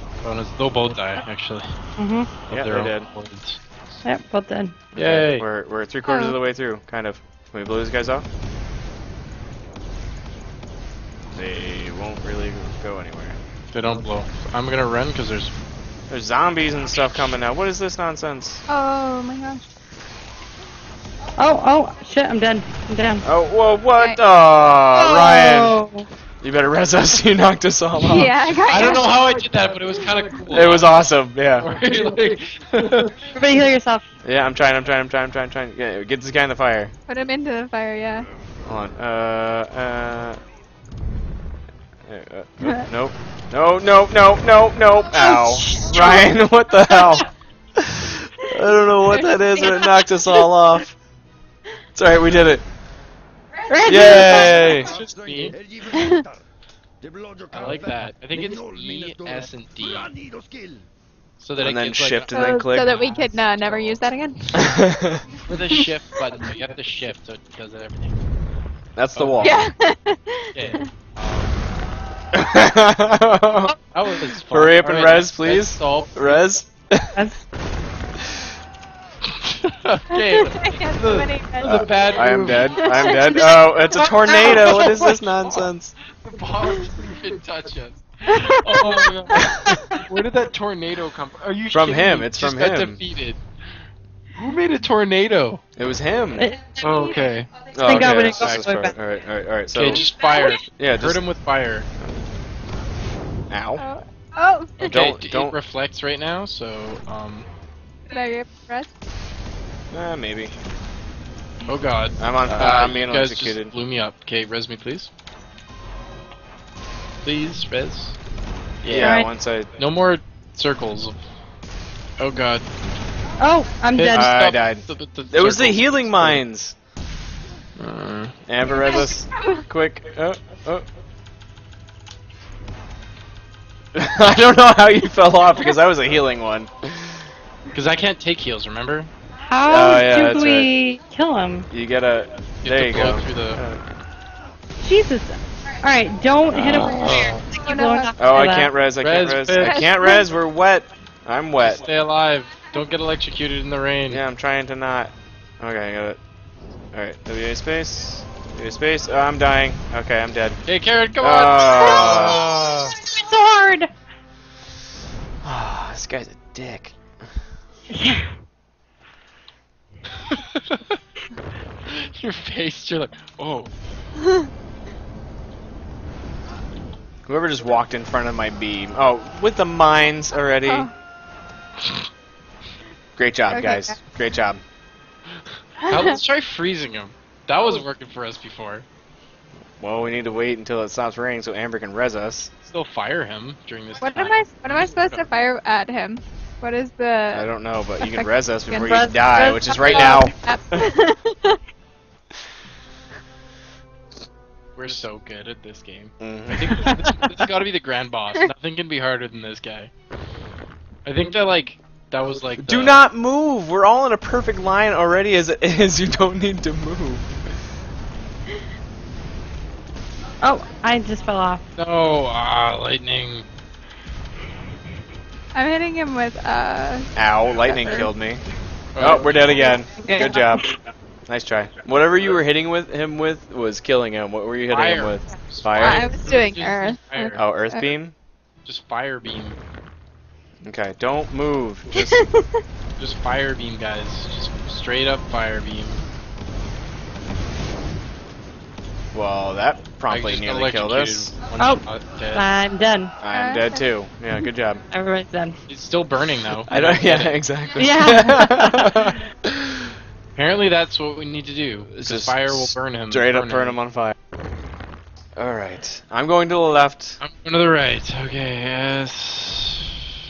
Oh, no, they'll both die, actually. Mm-hmm. Yeah, their they own did. accords. Yep, both dead. Yay! We're, we're three quarters Oh. of the way through, kind of. Can we blow these guys off? They won't really go anywhere. They don't blow. I'm gonna run because there's. There's zombies and stuff coming now. What is this nonsense? Oh my gosh. Oh, oh, shit, I'm dead. I'm down. Oh, whoa, what? Right. Aw, Ryan. Oh. You better res us. You knocked us all off. Yeah, I got I don't know how I did that, but it was kind of cool. It was awesome, yeah. Like- Everybody heal yourself. Yeah, I'm trying, I'm trying, I'm trying, I'm trying, I'm trying. Yeah, get this guy in the fire. Put him into the fire, yeah. Hold on. Uh, uh. Uh, uh, nope. No, no, no, no, no. Ow. Ryan, what the hell? I don't know what that is, but it knocked us all off. It's alright, we did it. Yay! It's just me. I like that. I think it's E, S, and D. So that And it then gets shift like and then So, click. so that we could uh, never use that again. with a shift button. You have to shift so it does everything. That's the wall. yeah. Yeah. That was fun. Hurry up and Alright, res, please. Res? Okay. I got so many The bad I am dead. I am dead. Oh, it's a tornado. What is this nonsense? The bombs didn't touch us. Oh my god. Where did that tornado come from? Are you From kidding him, me? it's Just from him. defeated. Who made a tornado? It was him. Oh, okay. Oh, Thank okay, we that's- didn't go that's all the way fine. back. Alright, alright, alright. So, Okay, just fire. yeah, Hurt him with fire. Ow. Oh, oh. Okay, Don't- don't- it reflects right now, so um. Did I get rest? Uh, maybe. Oh god. I'm on. Uh, Uh, I'm being you guys electrocuted. just blew me up. Okay, res me please. Please, res. Yeah, Alright. once I. No more circles. Oh god. Oh, I'm Hit dead. I died. the- the- the It was the healing mines. Uh, Amber, res us. Quick. Oh, oh. I don't know how you fell off because I was a healing one. Cause I can't take heals, remember? How Oh, yeah, do that's we kill him? You gotta. You there have you go. through the- Uh, Jesus. Alright, don't hit him with Oh. Oh, no. blowing off Oh, I can't res. I can't Res, res. I can't res. We're wet. I'm wet. Stay alive. Don't get electrocuted in the rain. Yeah, I'm trying to not. Okay, I got it. Alright, WA space. WA space. Oh, I'm dying. Okay, I'm dead. Hey, Karen, come Ah. on. It's hard! Ah, this guy's a dick. Yeah. Your face, you're like, oh. Whoever just walked in front of my beam. Oh, with the mines already. Oh. Great job, Okay. guys. Great job. Now let's try freezing him. That wasn't working for us before. Well, we need to wait until it stops raining so Amber can res us. Still fire him during this What time. am I? What am I supposed to fire at him? What is the? I don't know, but you can res us before you die, which is right now. We're so good at this game. I Mhm. think this, this has got to be the grand boss. Nothing can be harder than this guy. I think that like that was like. Do not move. We're all in a perfect line already as it is. You don't need to move. Oh, I just fell off. No, ah, lightning. I'm hitting him with uh. Ow, lightning Pepper. killed me. Oh, we're dead again. Good job. Nice try. Whatever you were hitting with him with was killing him. What were you hitting him with? Fire. I was doing Earth. fire. Oh, earth beam? Just fire beam. Okay, don't move. Just Just fire beam, guys. Just straight up fire beam. well, that I promptly nearly killed us. Oh, One shot, dead. I'm done. I'm dead too. Yeah, good job. Everybody's done. It's still burning though. I don't. Yeah, exactly. Yeah. Apparently, that's what we need to do. It's Because just fire will burn him. Straight up burn him on fire. All right, I'm going to the left. I'm going to the right. Okay, yes.